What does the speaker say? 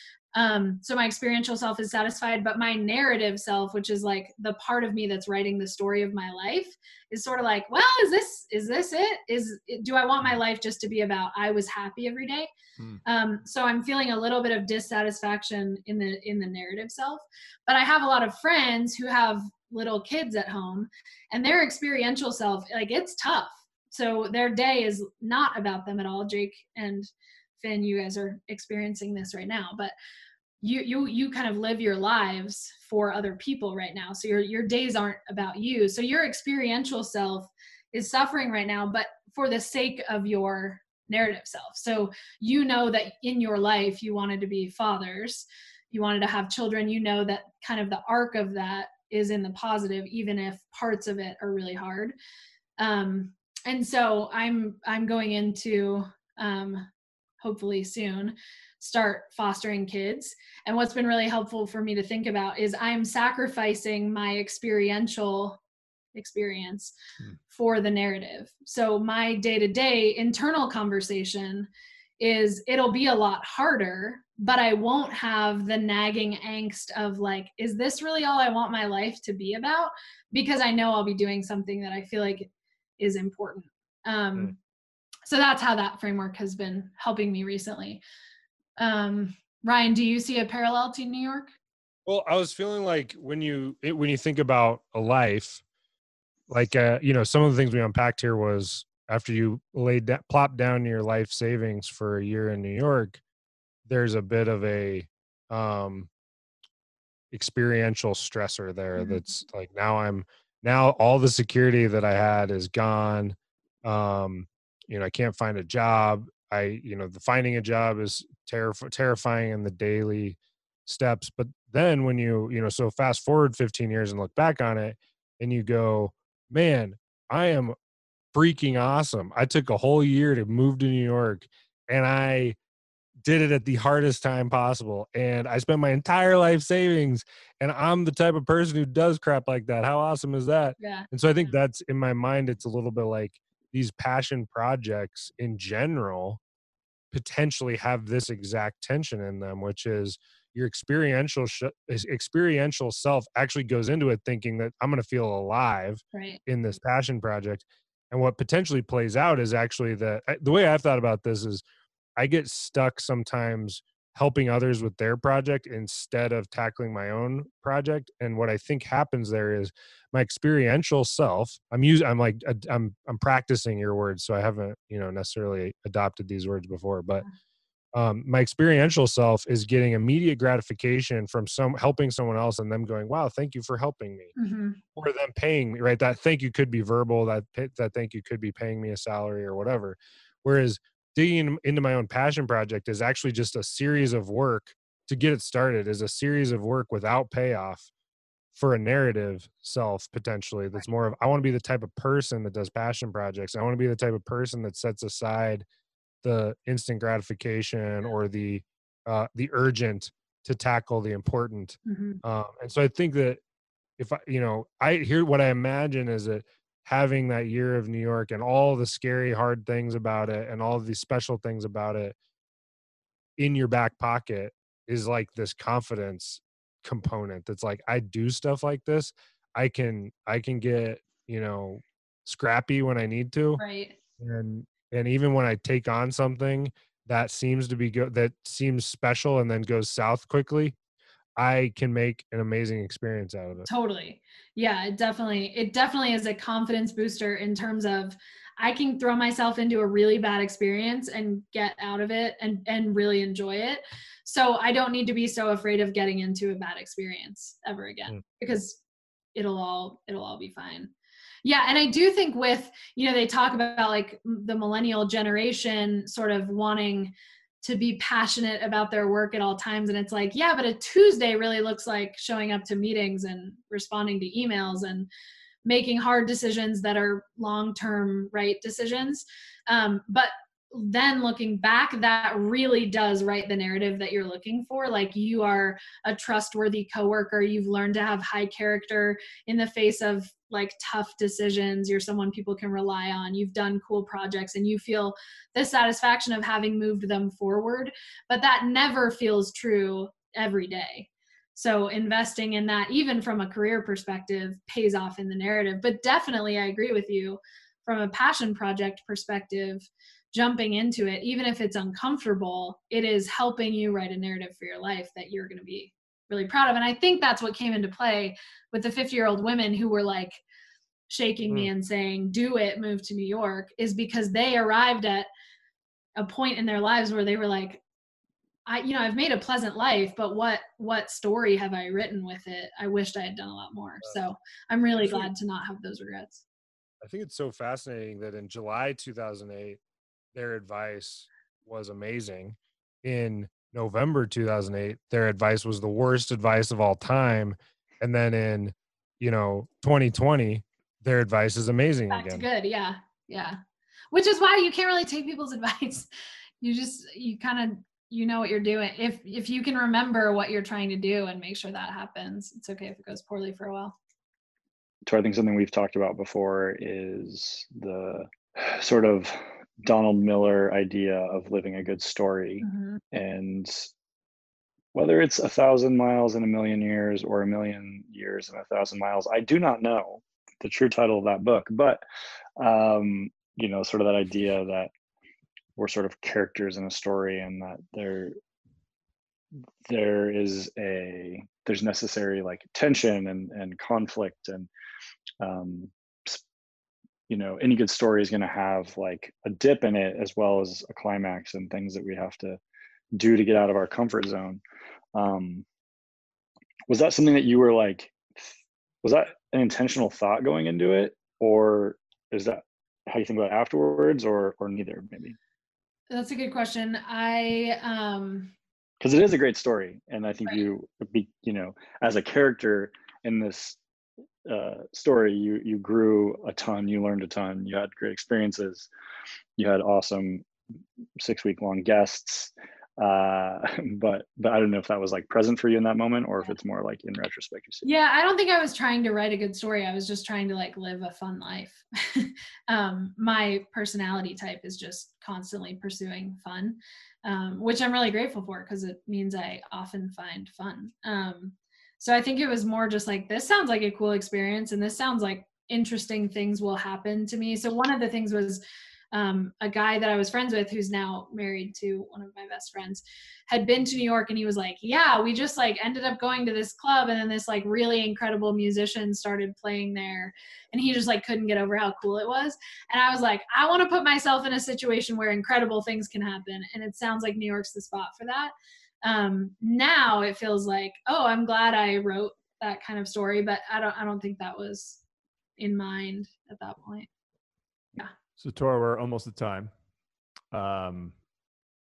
Um, so my experiential self is satisfied, but my narrative self, which is like the part of me that's writing the story of my life, is sort of like, well, is this is this it? Is do I want my life just to be about I was happy every day? Hmm. Um, so I'm feeling a little bit of dissatisfaction in the in the narrative self. But I have a lot of friends who have little kids at home, and their experiential self, like it's tough. So their day is not about them at all. Jake and Finn, you guys are experiencing this right now, but you you you kind of live your lives for other people right now. So your your days aren't about you. So your experiential self is suffering right now, but for the sake of your narrative self. So you know that in your life you wanted to be fathers, you wanted to have children, you know that kind of the arc of that is in the positive even if parts of it are really hard. Um and so I'm I'm going into um hopefully soon start fostering kids and what's been really helpful for me to think about is i'm sacrificing my experiential experience Hmm. for the narrative so my day-to-day internal conversation is it'll be a lot harder but i won't have the nagging angst of like is this really all i want my life to be about because i know i'll be doing something that i feel like is important um, Mm. So that's how that framework has been helping me recently um, ryan do you see a parallel to new york Well, I was feeling like when you it, when you think about a life, like uh, you know, some of the things we unpacked here was after you laid that plop down your life savings for a year in New York, there's a bit of a um experiential stressor there Mhm. that's like now I'm now all the security that I had is gone. Um, you know, I can't find a job. I, you know, the finding a job is terrif- terrifying in the daily steps. But then when you, you know, so fast forward 15 years and look back on it and you go, man, I am freaking awesome. I took a whole year to move to New York and I did it at the hardest time possible. And I spent my entire life savings and I'm the type of person who does crap like that. How awesome is that? yeah And so I think that's in my mind, it's a little bit like these passion projects in general potentially have this exact tension in them, which is your experiential sh- experiential self actually goes into it thinking that I'm going to feel alive right in this passion project. And what potentially plays out is actually that the way I've thought about this is I get stuck sometimes helping others with their project instead of tackling my own project. And what I think happens there is my experiential self. I'm using. I'm like. I'm. I'm practicing your words, so I haven't, you know, necessarily adopted these words before. But um, my experiential self is getting immediate gratification from some helping someone else, and them going, "Wow, thank you for helping me." hmm or them paying me right that thank you could be verbal that that thank you could be paying me a salary or whatever whereas digging into my own passion project is actually just a series of work to get it started is a series of work without payoff for a narrative self potentially that's more of i want to be the type of person that does passion projects. I want to be the type of person that sets aside the instant gratification or the uh the urgent to tackle the important. Hmm um, and so I think that if I, you know, I hear what I imagine is that having that year of New York and all the scary, hard things about it and all the special things about it in your back pocket is like this confidence component that's like, I do stuff like this. I can, I can get, you know, scrappy when I need to right and and even when i take on something that seems to be good that seems special and then goes south quickly i can make an amazing experience out of it. Totally. Yeah it definitely it definitely is a confidence booster in terms of i can throw myself into a really bad experience and get out of it and and really enjoy it. So i don't need to be so afraid of getting into a bad experience ever again Mm. because it'll all it'll all be fine. Yeah and i do think with you know they talk about like the millennial generation sort of wanting to be passionate about their work at all times. And it's like yeah but a tuesday really looks like showing up to meetings and responding to emails and making hard decisions that are long term right decisions. Um, but then looking back that really does write the narrative that you're looking for. Like you are a trustworthy coworker. You've learned to have high character in the face of like tough decisions. You're someone people can rely on. You've done cool projects and you feel the satisfaction of having moved them forward. But that never feels true every day. So investing in that, even from a career perspective, pays off in the narrative. But definitely, I agree with you. From a passion project perspective jumping into it even if it's uncomfortable it is helping you write a narrative for your life that you're going to be really proud of. And i think that's what came into play with the 50 year old women who were like shaking mm. me and saying do it move to new york is because they arrived at a point in their lives where they were like i you know i've made a pleasant life but what what story have i written with it? I wished i had done a lot more. So i'm really glad to not have those regrets. I think it's so fascinating that in july 2008 their advice was amazing. In November 2008 their advice was the worst advice of all time. And then in you know 2020 their advice is amazing Back again. good yeah yeah. Which is why you can't really take people's advice. You just you kind of you know what you're doing. If if you can remember what you're trying to do and make sure that happens it's okay if it goes poorly for a while. So i think something we've talked about before is the sort of Donald Miller idea of living a good story. Mm-hmm. And whether it's a thousand miles in a million years or a million years in a thousand miles, I do not know the true title of that book. But, um, you know, sort of that idea that we're sort of characters in a story and that there there is a there's necessary like tension and and conflict and um, you know any good story is going to have like a dip in it as well as a climax and things that we have to do to get out of our comfort zone. Um was that something that you were like was that an intentional thought going into it? Or is that how you think about afterwards or or neither maybe? That's a good question. I um because it is a great story and i think right. you be you know as a character in this uh, story, you you grew a ton, you learned a ton, you had great experiences, you had awesome six week long guests. Uh, but but I don't know if that was like present for you in that moment or if it's more like in retrospect. You see. Yeah, I don't think I was trying to write a good story. I was just trying to like live a fun life. um, my personality type is just constantly pursuing fun, um, which I'm really grateful for because it means I often find fun. Um, so I think it was more just like, this sounds like a cool experience and this sounds like interesting things will happen to me. So one of the things was um, a guy that I was friends with who's now married to one of my best friends had been to New York and he was like, yeah, we just like ended up going to this club and then this like really incredible musician started playing there and he just like couldn't get over how cool it was. And I was like, I want to put myself in a situation where incredible things can happen. And it sounds like New York's the spot for that um, now it feels like oh i'm glad i wrote that kind of story but i don't i don't think that was in mind at that point. Yeah. So tora we're almost at time. Um,